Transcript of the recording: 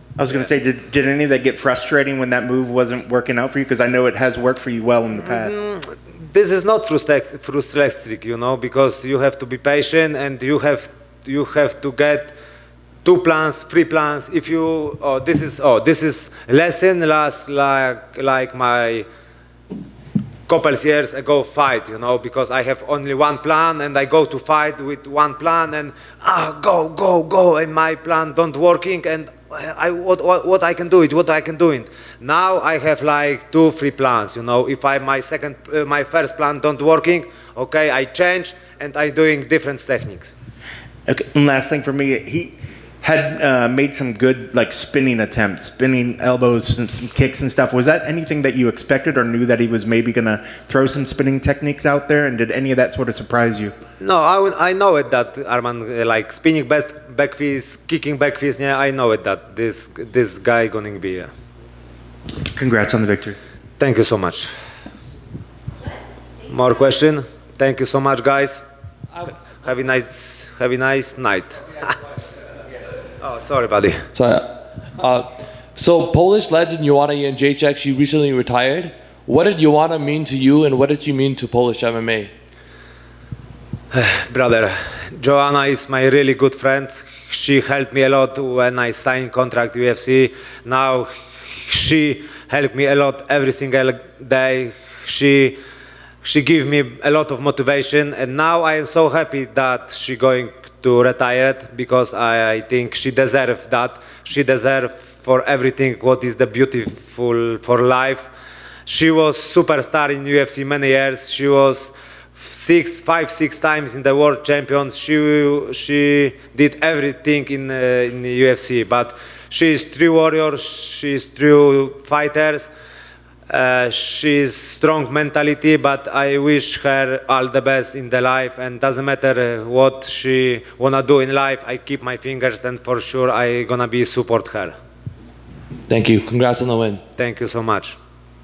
I was going to say, did, did any of that get frustrating when that move wasn't working out for you? Because I know it has worked for you well in the past. This is not frustra- frustrating, you know, because you have to be patient and you have, you have to get two plans, three plans. If you, oh, this is, oh, this is lesson last like, like my couple years ago fight, you know, because I have only one plan and I go to fight with one plan and ah go go go and my plan don't working and I what what, what I can do it what I can do it. Now I have like two three plans, you know. If I my second uh, my first plan don't working, okay, I change and I doing different techniques. Okay, and last thing for me, he had uh, made some good like spinning attempts, spinning elbows, some, some kicks and stuff. Was that anything that you expected or knew that he was maybe going to throw some spinning techniques out there? And did any of that sort of surprise you? No, I, I know it that Arman uh, like spinning best back fist, kicking back fist. Yeah, I know it that this this guy gonna be. Yeah. Congrats on the victory. Thank you so much. More question? Thank you so much, guys. Have a nice, have a nice night. Oh, sorry, buddy. So, uh, so Polish legend Joanna Jędrzejczyk, she recently retired. What did Joanna mean to you, and what did she mean to Polish MMA? Brother, Joanna is my really good friend. She helped me a lot when I signed contract UFC. Now she helped me a lot every single day. She she give me a lot of motivation, and now I am so happy that she going to retire because I, I think she deserve that. She deserve for everything what is the beautiful for life. She was superstar in UFC many years. She was six, five, six times in the world champion. She she did everything in uh, in the UFC. But she is true warrior. She is true fighters. Uh, she strong mentality. But I wish her all the best in the life. And doesn't matter uh, what she wanna do in life. I keep my fingers, and for sure I gonna be support her. Thank you. Congrats on the win. Thank you so much.